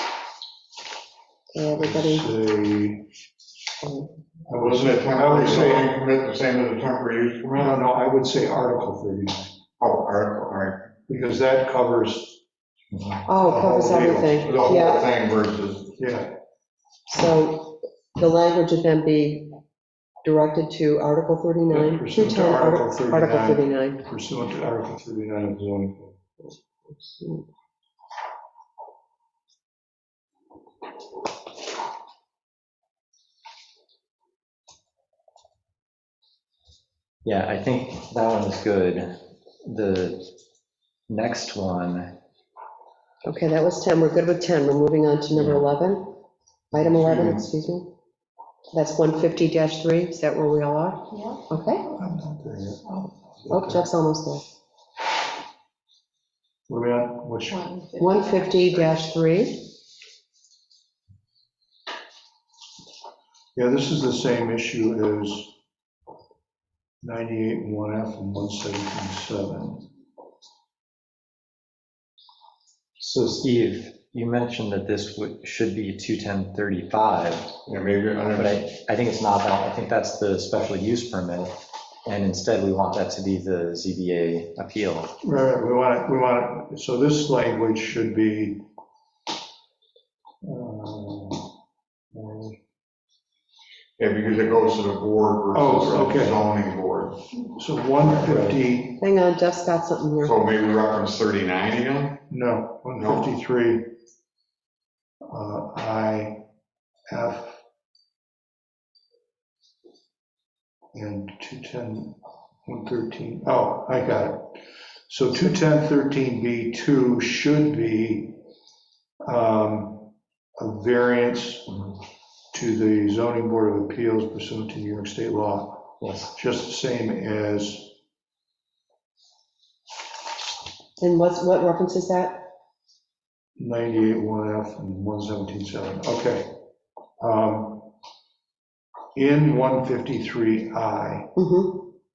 Okay, everybody? Say. I was Wasn't it I temporary would say- zoning permit the same as a temporary use No, permit? no, I would say Article 39, Oh, all right, all right. because that covers, Oh, it covers The whole deal. everything. The whole Yeah, thing versus, yeah, so the language would then be directed to Article 39. Pursuant to 210, Arti- Article Article 39. 39. pursuant to Article 39 of the zoning code. Yeah, I think that one is good. The next one, Okay, that was 10, we're good with 10, we're moving on to number 11, item 11, Mhm. excuse me. That's 150-3, is that where we all are? Yeah. Okay, I'm not there yet. oh, Jeff's almost What about, which, there. 150-3, yeah, this is the same issue as 98 and 1F and 117.7. so Steve, you mentioned that this would, should be 21035, yeah, maybe, I don't but I, know. I think it's not that. I think that's the special use permit. And instead, we want that to be the ZBA appeal. Right, we want, it. we want, it. so this language should be, uh, Yeah, because it goes to the board Oh, versus the okay. zoning board. so 150, hang on, Jeff's got something here. So maybe reference 39 again? No, 153, uh, I, F, and 210, 113, oh, I got it. So 210.13B2 should be um, a variance to the zoning board of appeals pursuant to New York state law, Yes. just the same as And what's, what reference is that? 98.1F and 117.7, okay. Um, In 153I, Mm-hmm.